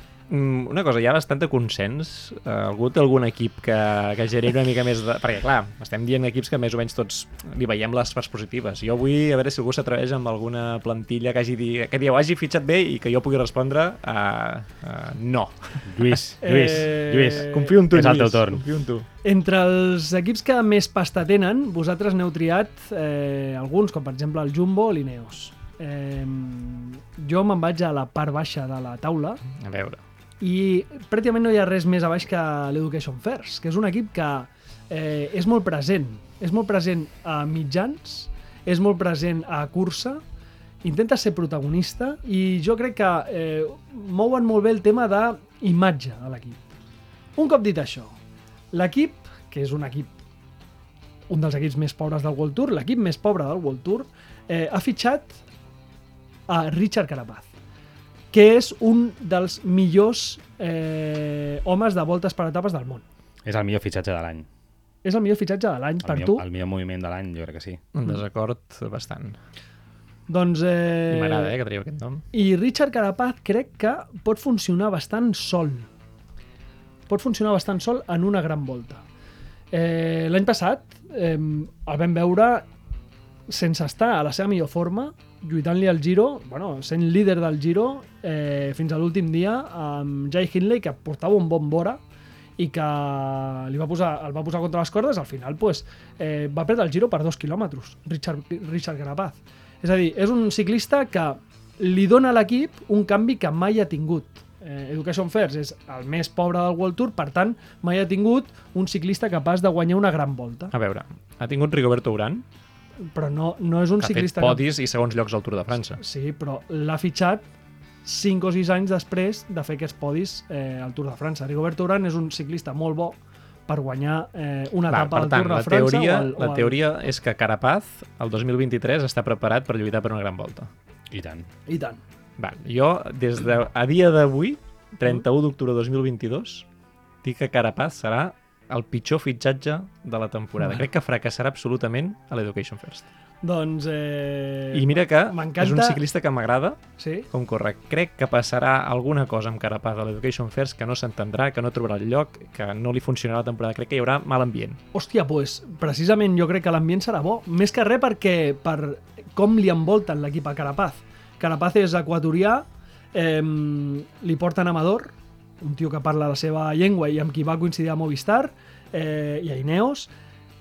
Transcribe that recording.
Mm, Una cosa, hi ha bastant de consens. Uh, algú té algun equip que, que generi una mica més de... Perquè, clar, estem dient equips que més o menys tots li veiem les parts positives. Jo vull a veure si algú s'atreveix amb alguna plantilla que hagi dit, que ho hagi fitxat bé i que jo pugui respondre uh, uh, no. Lluís, Lluís, Eh, Lluís. Confio en tu, És el teu Lluís, torn. Confio en tu. Entre els equips que més pasta tenen, vosaltres n'heu triat eh, alguns, com per exemple el Jumbo o l'Ineos. Eh, jo me'n vaig a la part baixa de la taula A veure. I pràcticament no hi ha res més a baix que l'Education First, que és un equip que eh, és molt present. És molt present a mitjans, és molt present a cursa, intenta ser protagonista i jo crec que eh, mouen molt bé el tema d'imatge a l'equip. Un cop dit això, l'equip, que és un equip un dels equips més pobres del World Tour, l'equip més pobre del World Tour, eh, ha fitxat a Richard Carapaz, que és un dels millors eh, homes de voltes per etapes del món. És el millor fitxatge de l'any. és el millor fitxatge de l'any per millor, tu. el millor moviment de l'any, jo crec que sí. Un desacord bastant. Doncs, eh... I m'agrada, eh, que traieu aquest nom. I Richard Carapaz crec que pot funcionar bastant sol. Pot funcionar bastant sol en una gran volta. Eh, L'any passat eh, el vam veure sense estar a la seva millor forma, lluitant-li al Giro, bueno, sent líder del Giro eh, fins a l'últim dia amb Jay Hindley, que portava un bon vora i que li va posar, el va posar contra les cordes, al final pues, eh, va perdre el Giro per dos quilòmetres, Richard, Richard Carapaz. És a dir, és un ciclista que li dona a l'equip un canvi que mai ha tingut. Eh, Education First és el més pobre del World Tour, per tant, mai ha tingut un ciclista capaç de guanyar una gran volta. A veure, ha tingut Rigoberto Urán, Però no, no és un que ha fet ciclista... podis i segons llocs al Tour de França. Sí, però l'ha fitxat 5 o 6 anys després de fer aquests podis eh, al Tour de França. Rigoberto Urán és un ciclista molt bo per guanyar eh, una Va, etapa al tant, Tour de la França teoria, o al, o la al- teoria és que Carapaz, el 2023, està preparat per lluitar per una gran volta. I tant. I tant. Va, jo, des de, a dia d'avui, 31 d'octubre de 2022, dic que Carapaz serà el pitjor fitxatge de la temporada. Bueno. Crec que fracassarà absolutament a l'Education First. Doncs... Eh... I mira que és un ciclista que m'agrada Sí? com corre. Crec que passarà alguna cosa amb Carapaz a l'Education First que no s'entendrà, que no trobarà el lloc, que no li funcionarà la temporada. Crec que hi haurà mal ambient. Hòstia, pues, precisament jo crec que l'ambient serà bo. Més que res perquè per com li envolten l'equip a Carapaz. Carapaz és equatorià, eh, li porten Amador, un tio que parla la seva llengua i amb qui va coincidir a Movistar, eh, i a Ineos.